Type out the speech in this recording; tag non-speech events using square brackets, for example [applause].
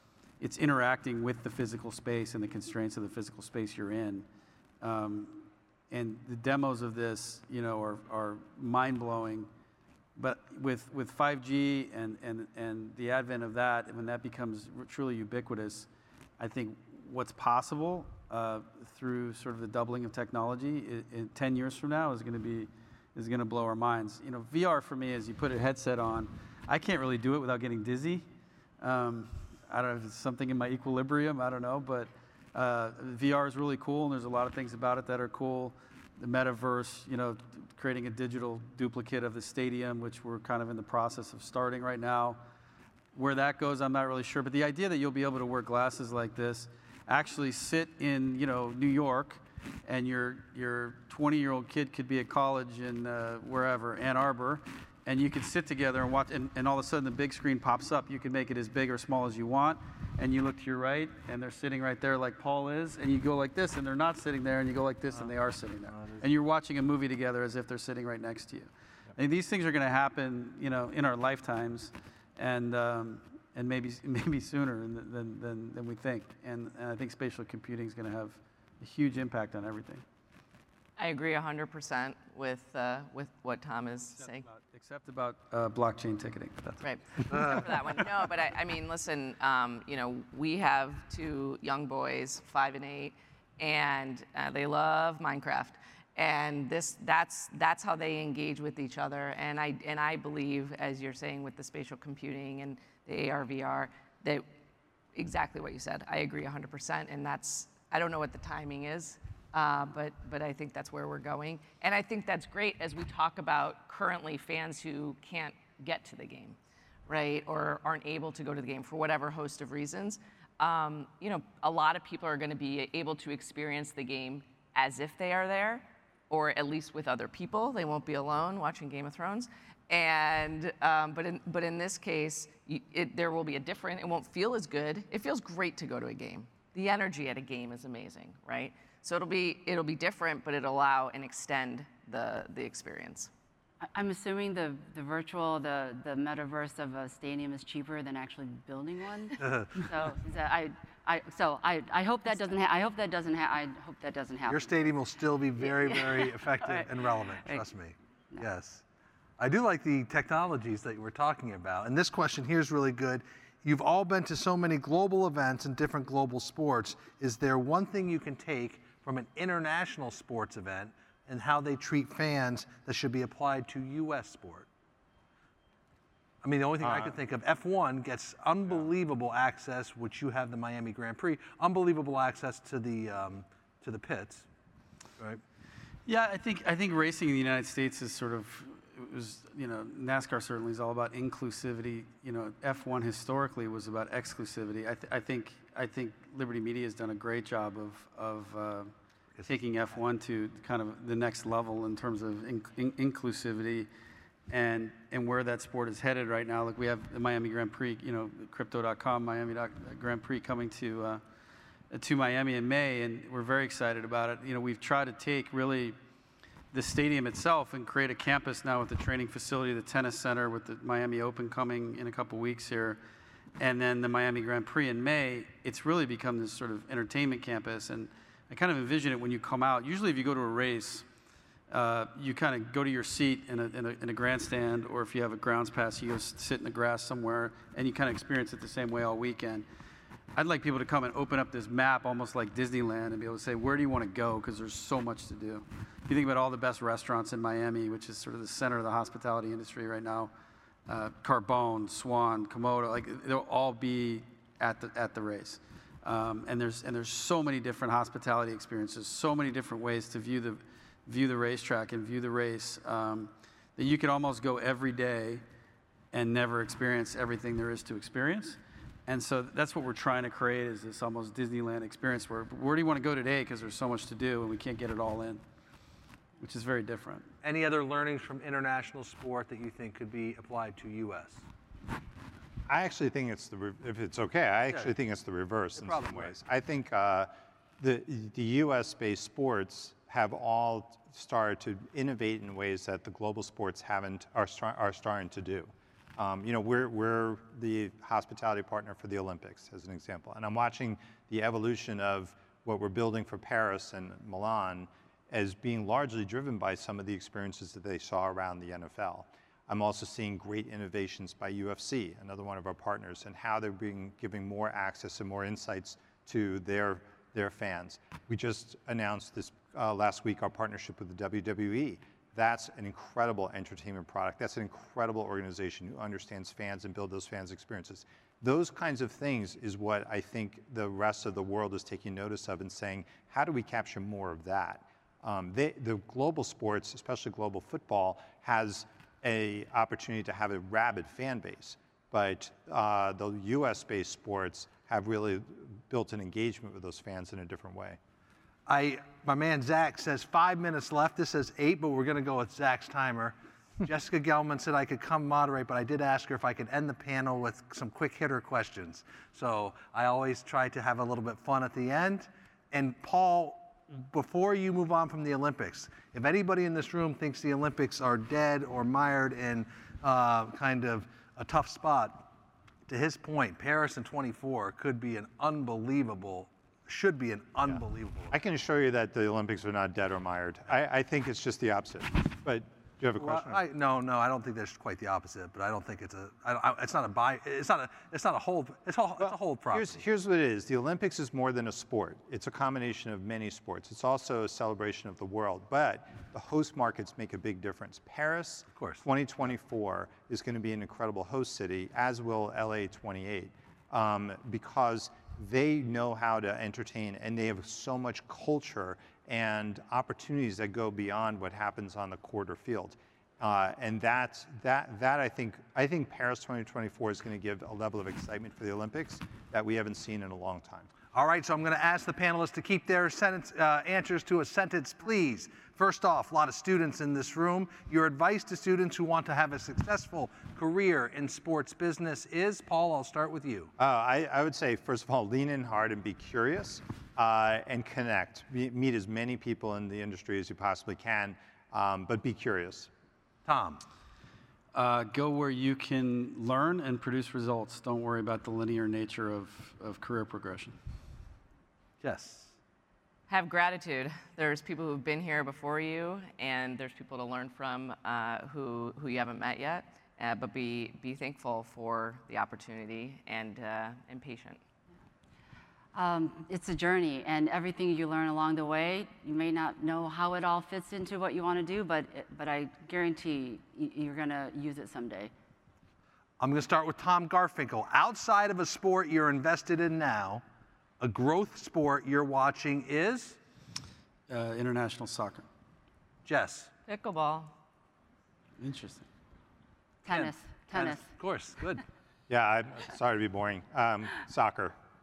it's interacting with the physical space and the constraints of the physical space you're in. Um, and the demos of this, you know, are, are mind blowing. But with, with 5G and, and, and the advent of that, when that becomes truly ubiquitous, I think what's possible uh, through sort of the doubling of technology in, in 10 years from now is going to be is going to blow our minds. You know, VR for me is you put a headset on. I can't really do it without getting dizzy. Um, I don't know if it's something in my equilibrium. I don't know, but VR is really cool, and there's a lot of things about it that are cool. The metaverse, you know, creating a digital duplicate of the stadium, which we're kind of in the process of starting right now. Where that goes, I'm not really sure. But the idea that you'll be able to wear glasses like this, actually sit in, you know, New York and your your 20 year old kid could be at college in uh, wherever Ann Arbor, and you can sit together and watch, and, and all of a sudden the big screen pops up. You can make it as big or small as you want, and you look to your right, and they're sitting right there like Paul is, and you go like this, and they're not sitting there, and you go like this, and they are sitting there, and you're watching a movie together as if they're sitting right next to you. And these things are going to happen, you know, in our lifetimes, and um, and maybe [laughs] maybe sooner than, than, than, we think. And, and I think spatial computing is going to have a huge impact on everything. I agree 100% with, uh, with what Tom is except saying. Except about uh, blockchain ticketing. That's right. for that one. No, but I, I mean, listen, um, you know, we have two young boys, five and eight, and uh, they love Minecraft. And this, that's, that's how they engage with each other. And I, and I believe, as you're saying with the spatial computing and the AR, VR, that exactly what you said. I agree 100%. And that's, I don't know what the timing is, uh, but, but I think that's where we're going. And I think that's great as we talk about currently fans who can't get to the game, right? Or aren't able to go to the game for whatever host of reasons. Um, you know, a lot of people are going to be able to experience the game as if they are there, or at least with other people. They won't be alone watching Game of Thrones. And um, but in but in this case, it, there will be a different. It won't feel as good. It feels great to go to a game the energy at a game is amazing, right? So it'll be it'll be different, but it'll allow and extend the the experience. I'm assuming the, the virtual, the, the metaverse of a stadium is cheaper than actually building one. [laughs] so I, I, so I, I hope that doesn't ha- I hope that doesn't ha- I hope that doesn't happen. Your stadium will still be very, very [laughs] effective right. and relevant. Trust me. No. Yes. I do like the technologies that you were talking about. And this question here is really good. You've all been to so many global events and different global sports. Is there one thing you can take from an international sports event and how they treat fans that should be applied to U.S. sport? I mean, the only thing uh, I could think of, F1 gets unbelievable yeah. access, which you have the Miami Grand Prix, unbelievable access to the um, to the pits, right? Yeah, I think I think racing in the United States is sort of it was, you know, NASCAR certainly is all about inclusivity. You know, F1 historically was about exclusivity. I, th- I think I think Liberty Media has done a great job of of uh, taking F1 to kind of the next level in terms of in- in- inclusivity, and and where that sport is headed right now. Like we have the Miami Grand Prix, you know, Crypto.com Miami Grand Prix coming to uh, to Miami in May, and we're very excited about it. You know, we've tried to take really the stadium itself and create a campus now with the training facility, the tennis center, with the Miami Open coming in a couple weeks here, and then the Miami Grand Prix in May. It's really become this sort of entertainment campus, and I kind of envision it when you come out. Usually, if you go to a race, uh, you kind of go to your seat in a, in, a, in a, grandstand, or if you have a grounds pass, you go sit in the grass somewhere, and you kind of experience it the same way all weekend. I'd like people to come and open up this map almost like Disneyland and be able to say, where do you want to go? Because there's so much to do. If you think about all the best restaurants in Miami, which is sort of the center of the hospitality industry right now, uh, Carbone, Swan, Komodo, like they'll all be at the, at the race. Um, and, there's, and there's so many different hospitality experiences, so many different ways to view the, view the racetrack and view the race um, that you could almost go every day and never experience everything there is to experience. And so that's what we're trying to create is this almost Disneyland experience where where do you want to go today because there's so much to do and we can't get it all in, which is very different. Any other learnings from international sport that you think could be applied to U.S.? I actually think it's the, if it's okay, I actually yeah. think it's the reverse it in some ways. I think uh, the, the US-based sports have all started to innovate in ways that the global sports haven't, are, star- are starting to do. Um, you know, we're, we're the hospitality partner for the Olympics, as an example. And I'm watching the evolution of what we're building for Paris and Milan as being largely driven by some of the experiences that they saw around the NFL. I'm also seeing great innovations by UFC, another one of our partners, and how they're being, giving more access and more insights to their, their fans. We just announced this uh, last week our partnership with the WWE. That's an incredible entertainment product. That's an incredible organization who understands fans and build those fans' experiences. Those kinds of things is what I think the rest of the world is taking notice of and saying, how do we capture more of that? Um, they, the global sports, especially global football, has a opportunity to have a rabid fan base, but uh, the U.S.-based sports have really built an engagement with those fans in a different way. I, my man Zach says five minutes left. This says eight, but we're going to go with Zach's timer. [laughs] Jessica Gelman said I could come moderate, but I did ask her if I could end the panel with some quick hitter questions. So I always try to have a little bit fun at the end. And Paul, before you move on from the Olympics, if anybody in this room thinks the Olympics are dead or mired in uh, kind of a tough spot, to his point, Paris in 24 could be an unbelievable, should be an unbelievable. I can assure you that the Olympics are not dead or mired. I, I think it's just the opposite. But do you have a Well, question? I, no, no, I don't think there's quite the opposite, but I don't think it's a, I, I, it's not a buy, it's not a, it's not a hold, it's a, it's a hold problem. Here's, here's what it is. The Olympics is more than a sport. It's a combination of many sports. It's also a celebration of the world. But the host markets make a big difference. Paris, Of course. 2024 is going to be an incredible host city, as will LA 28, um, because they know how to entertain and they have so much culture and opportunities that go beyond what happens on the or field. Uh, and that, that, that I think, I think Paris 2024 is going to give a level of excitement for the Olympics that we haven't seen in a long time. All right, so I'm going to ask the panelists to keep their sentence, uh, answers to a sentence, please. First off, a lot of students in this room. Your advice to students who want to have a successful career in sports business is, Paul, I'll start with you. Uh, I, I would say, first of all, lean in hard and be curious uh, and connect. Be- meet as many people in the industry as you possibly can, um, but be curious. Tom. Uh, go where you can learn and produce results. Don't worry about the linear nature of, of career progression. Yes. Have gratitude. There's people who've been here before you, and there's people to learn from uh, who, who you haven't met yet. Uh, but be, be thankful for the opportunity and, uh, and patient. Um, it's a journey, and everything you learn along the way, you may not know how it all fits into what you want to do, but, it, but I guarantee y- you're going to use it someday. I'm going to start with Tom Garfinkel. Outside of a sport you're invested in now, a growth sport you're watching is? Uh, international soccer. Jess. Pickleball. Interesting. Tennis, tennis. Of course, good. [laughs] Yeah, I'm sorry to be boring. Um, soccer.